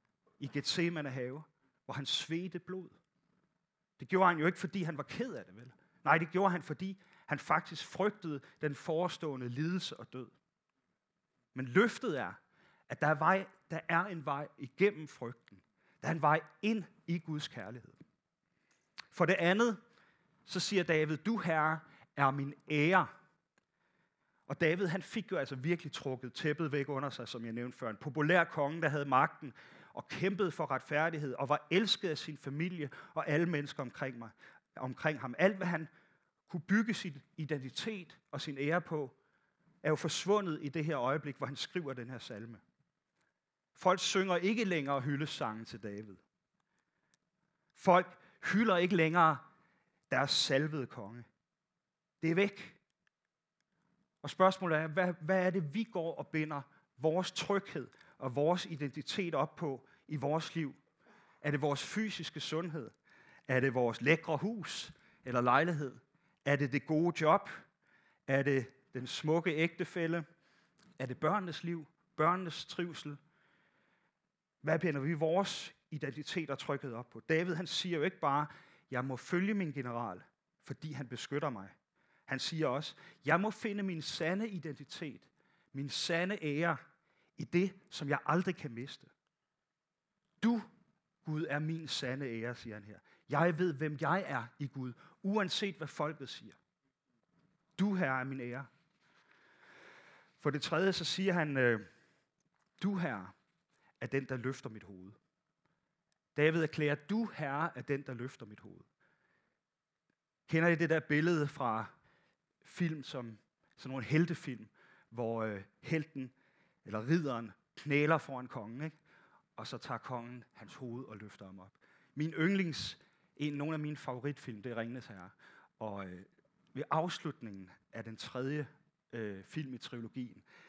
I Gethsemane have, hvor han svedte blod. Det gjorde han jo ikke, fordi han var ked af det, vel? Nej, det gjorde han, fordi han faktisk frygtede den forestående lidelse og død. Men løftet er, at der er, vej, der er en vej igennem frygten. Der er en vej ind i Guds kærlighed. For det andet, så siger David, du herre er min ære. Og David, han fik jo altså virkelig trukket tæppet væk under sig, som jeg nævnte før. En populær konge, der havde magten og kæmpede for retfærdighed og var elsket af sin familie og alle mennesker omkring, mig, omkring ham. Alt, hvad han kunne bygge sin identitet og sin ære på, er jo forsvundet i det her øjeblik, hvor han skriver den her salme. Folk synger ikke længere hyldesangen til David. Folk hylder ikke længere deres salvede konge. Det er væk. Og spørgsmålet er, hvad, hvad er det, vi går og binder vores tryghed og vores identitet op på i vores liv? Er det vores fysiske sundhed? Er det vores lækre hus eller lejlighed? Er det det gode job? Er det den smukke ægtefælle? Er det børnenes liv? Børnenes trivsel? Hvad binder vi vores identitet og tryghed op på? David han siger jo ikke bare, jeg må følge min general, fordi han beskytter mig. Han siger også, jeg må finde min sande identitet, min sande ære i det, som jeg aldrig kan miste. Du, Gud, er min sande ære, siger han her. Jeg ved, hvem jeg er i Gud, uanset hvad folket siger. Du, her er min ære. For det tredje, så siger han, øh, du, her er den, der løfter mit hoved. David erklærer, du, herre, er den, der løfter mit hoved. Kender I det der billede fra film, som sådan nogle heltefilm, hvor øh, helten eller ridderen knæler foran kongen, ikke? og så tager kongen hans hoved og løfter ham op. Min yndlings, en, nogle af mine favoritfilm, det er Ringnes Herre. Og øh, ved afslutningen af den tredje øh, film i trilogien,